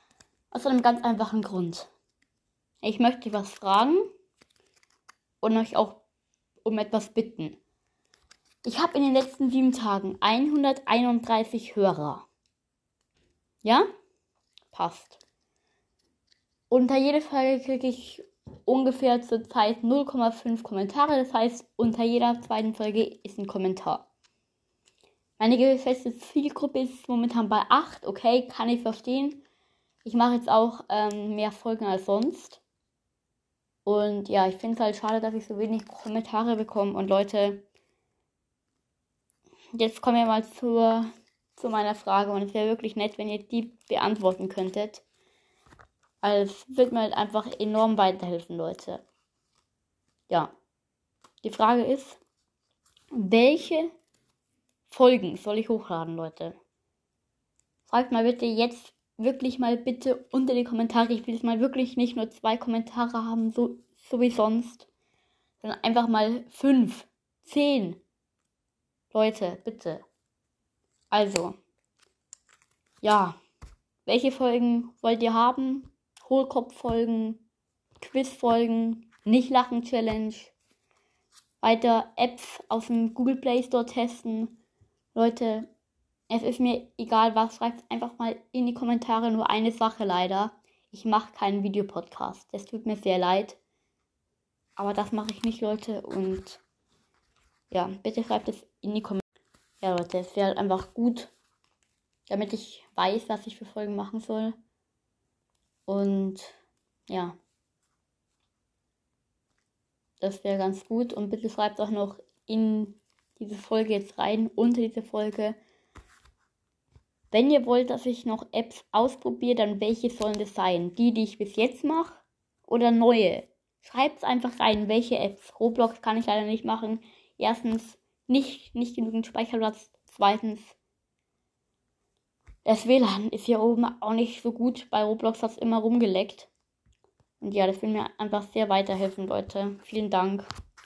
Aus einem ganz einfachen Grund. Ich möchte was fragen und euch auch um etwas bitten. Ich habe in den letzten sieben Tagen 131 Hörer. Ja? Passt. Unter jede Folge kriege ich ungefähr zur Zeit 0,5 Kommentare. Das heißt, unter jeder zweiten Folge ist ein Kommentar. Meine gefestigte Zielgruppe ist momentan bei 8. Okay, kann ich verstehen. Ich mache jetzt auch ähm, mehr Folgen als sonst. Und ja, ich finde es halt schade, dass ich so wenig Kommentare bekomme. Und Leute, jetzt kommen wir mal zur, zu meiner Frage. Und es wäre wirklich nett, wenn ihr die beantworten könntet. Also es wird mir halt einfach enorm weiterhelfen, Leute. Ja. Die Frage ist, welche Folgen soll ich hochladen, Leute? Fragt mal bitte jetzt wirklich mal bitte unter die Kommentare. Ich will jetzt mal wirklich nicht nur zwei Kommentare haben, so, so wie sonst. Sondern einfach mal fünf, zehn. Leute, bitte. Also. Ja. Welche Folgen wollt ihr haben? Hohlkopffolgen, Quizfolgen, Nicht-Lachen-Challenge. Weiter Apps aus dem Google Play Store testen Leute, es ist mir egal was, schreibt einfach mal in die Kommentare nur eine Sache leider. Ich mache keinen Videopodcast. Das tut mir sehr leid. Aber das mache ich nicht, Leute. Und ja, bitte schreibt es in die Kommentare. Ja, Leute, es wäre halt einfach gut, damit ich weiß, was ich für Folgen machen soll. Und ja. Das wäre ganz gut. Und bitte schreibt auch noch in diese Folge jetzt rein, unter diese Folge. Wenn ihr wollt, dass ich noch Apps ausprobiere, dann welche sollen das sein? Die, die ich bis jetzt mache oder neue? Schreibt es einfach rein, welche Apps. Roblox kann ich leider nicht machen. Erstens, nicht, nicht genügend Speicherplatz. Zweitens, das WLAN ist hier oben auch nicht so gut. Bei Roblox hat es immer rumgeleckt. Und ja, das will mir einfach sehr weiterhelfen, Leute. Vielen Dank.